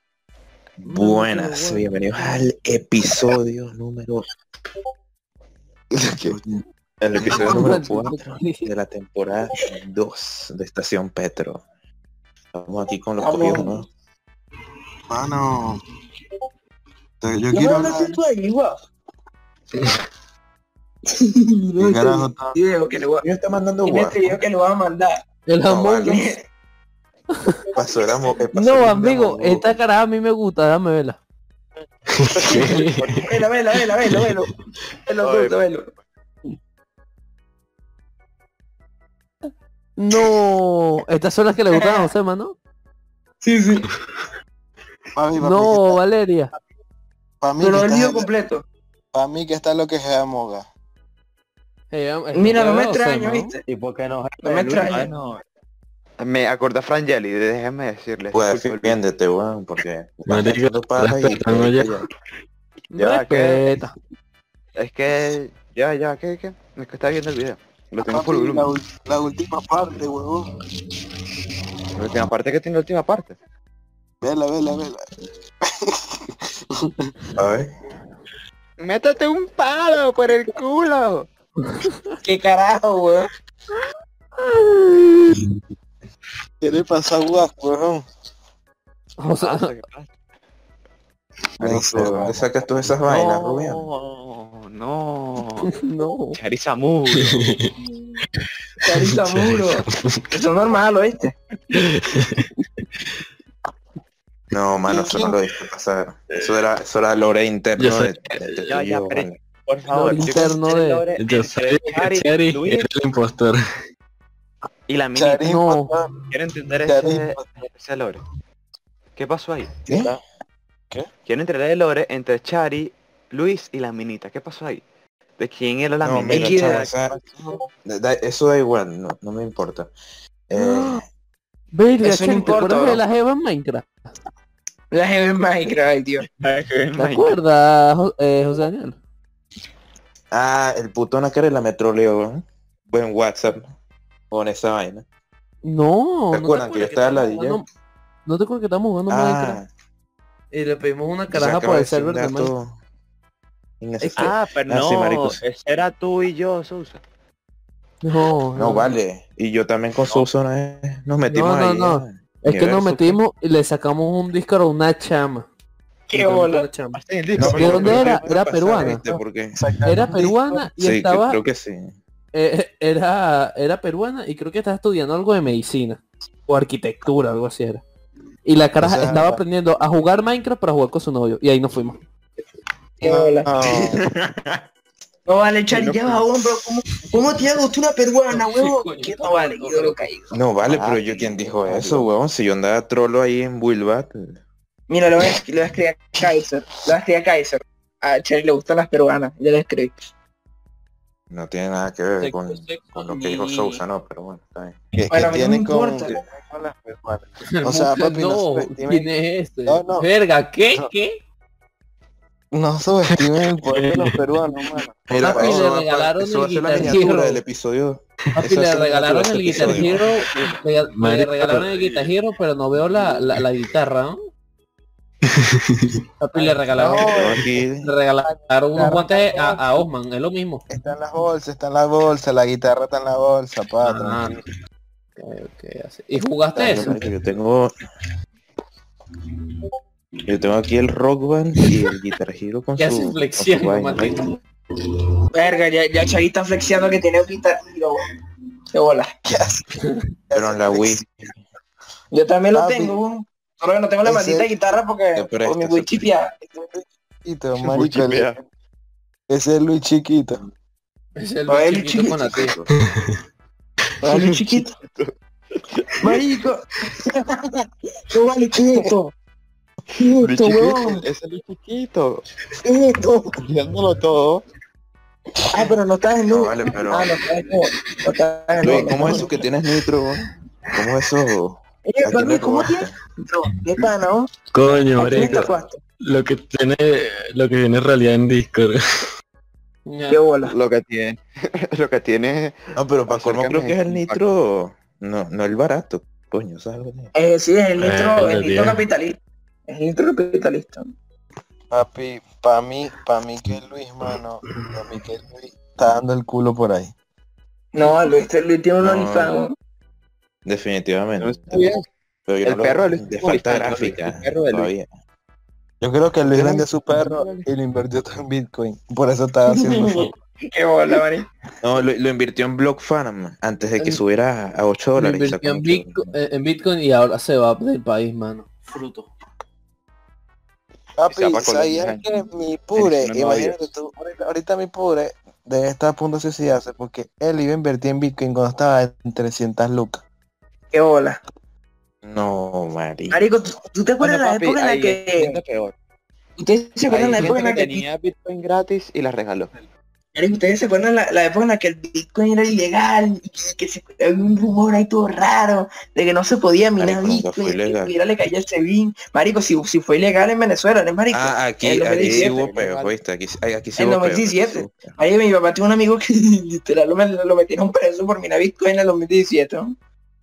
Buenas, bueno. bienvenidos al episodio número... El episodio número 4 de la temporada 2 de Estación Petro. Estamos aquí con los Vamos. copios, ¿no? Mano. te- Yo No me quiero hablas hablar. de tu ahí, guau. ¿Qué carajo está? Video que le voy a- ¿Quién está mandando en este video WhatsApp? que le voy a mandar. El No, Among vale. Us. Pasó el amo- eh, pasó el No, amigo, eh, amo- esta caraja a mí me gusta, dame vela. Vela, vela, vela, vela, velo. Velo, Oye. velo, velo. No, estas son las que le gustan a José, mano. Sí, sí. Papi, papi, que- No, Valeria. pa' mí, Pero que el está, video completo. pa' mí que está lo que se amoga. Eh, eh, Mira, no me eh, José, extraño, mano. ¿viste? ¿Y por qué no? No me extraña. Bueno, Me acordé a Frangeli, déjeme decirles. Pues disculpen. defiéndete, weón, porque... Marica, haciendo paja y- respeta, no llega. Ya, Respeta. Es que... Ya, ya, ¿qué, qué? Es que estaba viendo el video. Lo tengo Papi, por la, volumen. ul- la última parte, huevón. La última parte que tiene la última parte. Vela, vela, vela. A ver. ¡Métete un palo por el culo! Qué carajo, weón. Quiere pasar guas, huevón. José- Pasa, ¿qué pasa? Marico, No sé, ¿dónde weón. sacas todas esas vainas, Rubén? No, Ah, no. no. Charizamuro. Carita muro. Eso es normal, ¿oíste? No, mano, eso no lo dije pasar. Eso era, eso era lore interno Yo sé. de- de- de Ya, tu ya, video, pero- vale. Por favor, Lo chicos, interno de- Laura, Yo entre sabía Chari, que Chari Luis era el impostor. y la mini. Charín, No. papá, Quiero entender Charín, ese, papá. ese lore. ¿Qué pasó ahí? ¿Qué? Quiero entender el lore entre Chari, Luis y la minita. ¿Qué pasó ahí? ¿De quién era la No, mira, minita? chamo, o sea, da- da- eso da igual, no, no me importa. Eh, Verga, Eso no Chari, ¿te importa, acuerdas de bro. la Jeva en Minecraft? La gente en Minecraft, tío. ¿Te acuerdas, Jo- eh, José Daniel? ah, el putón acá era la metroleo, ¿eh? Buen WhatsApp. Con esa vaina. No. ¿Te acuerdas que yo estaba estábamos ladillado? jugando- No te acuerdas que estábamos jugando Minecraft. Ah, Y le pedimos una se caraja acaba por de el decir server un de Minecraft. dato innecesario. Ah, pero Ah, no, sí, marico, sí. ese era tú y yo, Sousa. No, No, vale. Y yo también con Sousa una vez nos metimos No, no, ahí. no. ¿eh? Es que nos Universo, metimos y le sacamos un disco a una chama. Qué Literalmente bola. una chama. No, pero dónde creo que era? puede Era pasar, peruana. ¿viste? Porque- sacar Era un peruana y Sí, que- estaba creo que sí. eh, era era peruana y creo que estaba estudiando algo de medicina o arquitectura, algo así era. Y la caraja sea, estaba aprendiendo a jugar Minecraft para jugar con su novio y ahí nos fuimos. Qué bola. disco. No vale, Charlie, ya va, hombre. ¿Cómo, ¿Cómo te hago tú una peruana, huevo? ¿Qué no vale? Yo lo caído. No, vale, pero yo quien dijo eso, weón. Si yo andaba trolo ahí en Wilbat. Mira, lo voy a, lo voy a escribir a Kaiser. Lo voy a escribir a Kaiser. A Charlie le gustan las peruanas. Ya lo escribí. No tiene nada que ver con, con lo que dijo Sousa, no, pero bueno, está bien. Que, que Bueno, a mí no me tiene con... importa. con las peruanas. O sea, papi, no subestimen, es este? No, no. Verga, ¿qué? No. ¿Qué? no subestimen el poder de los peruanos, mano. Mira, Papi, eso Ah, le va a- regalaron pues, eso va a el ser la Guitar miniatura Hero. del episodio. Papi, Eso le sí me regalaron acuerdo el de este Guitar episodio. Hero, le, le Marica, regalaron el Guitar Hero, pero no veo la, la, la guitarra, ¿no? Papi, le regalaron, Yo aquí- le regalaron unos guantes a, a Osman, es lo mismo. Están las bolsas, están las bolsas, la guitarra está en la bolsa, pa, Ah, tranquilo. ok, ok, así. ¿Y jugaste Ah, eso? Yo tengo. Yo tengo aquí el rock band y el Guitar Hero con ¿Qué su, haces con flexión, su vaina. maldito? Verga, ya, ya Charlie está flexiando que tiene un guitarrillo, weón. Qué bola. Pero en la Wii. Yo también lo Papi. tengo, weón. Solo que no tengo la Ese- maldita guitarra porque Te por mi prestas, Wii se- chipia. Chiquito, marico, el- Ese es Luis chiquito. Es el Ay, chiquito chiquito. con la tía. Vale, chiquito. Marico. Yo vale, chiquito. Chiquito, weón. Ese es el chiquito. Chiquito. Viéndolo todo. Ah, pero no estás en No, luz. vale, pero. Ah, no estás en luz. No estás en Luis, luz. ¿cómo es eso que tienes nitro? weón? ¿Cómo es eso? Eh, ¿A quién papi, le ¿cómo robaste? tienes? No, ¿Qué pana, no? Coño, ¿A quién marico. tapaste? Lo que tiene, lo que tiene en realidad en Discord. Qué bola. Lo que tiene. Lo que tiene. No, pero para colmo Acércame creo que es el el nitro. No, no el barato. Coño, ¿sabes lo que es? Eh, sí, es el nitro, Eh, el nitro bien. capitalista. Es el nitro capitalista. Papi, pa' mí, pa' mí que Luis, mano, pa' mí que Luis está dando el culo por ahí. No, Luis, este Luis tiene un No. OnlyFans. weón. Definitivamente. No está bien. Pero yo El no lo- perro de Luis De Público, falta el- el gráfica. perro de Luis. todavía. Yo creo que Luis vendió su perro y lo invirtió todo en Bitcoin. Por eso estaba haciendo eso. Qué bola, Mari. No, lo, lo invirtió en Block Farm antes de que En- subiera a 8 Lo dólares. invirtió en, Bitco- eh, en Bitcoin y ahora se va del país, mano. Fruto. Y se va Papi, pa' ¿sabías Colombia. que mi pure, Eres una novia. imagínate tú, ahorita- ahorita mi pure debe estar a punto de suicidarse porque él iba a invertir en Bitcoin cuando estaba en 300 lucas. Qué bola. No, marico. Marico, ¿tú, tú te acuerdas la papi, época en la ahí hay gente que... peor. ¿Ustedes se Hay acuerdan la época gente en la que que... tenía Bitcoin gratis y la regaló. Marico, ¿Ustedes se acuerdan la, la época en la que el Bitcoin era ilegal? Y que, que se, había un rumor ahí todo raro de que no se podía minar Marico, nunca fue Bitcoin. ilegal. Que pudiera le caía ese bin. Marico, si, si fue ilegal en Venezuela, ¿no es marico? Ah, en aquí, el aquí sí 97, hubo qué peo, mal. ¿viste? Aquí, sí- ay, aquí sí En hubo peo. 97. aquí sí hubo peo. Ahí mi papá tiene un amigo que literal lo, met- lo metieron preso por minar Bitcoin en el 2017. ¿no?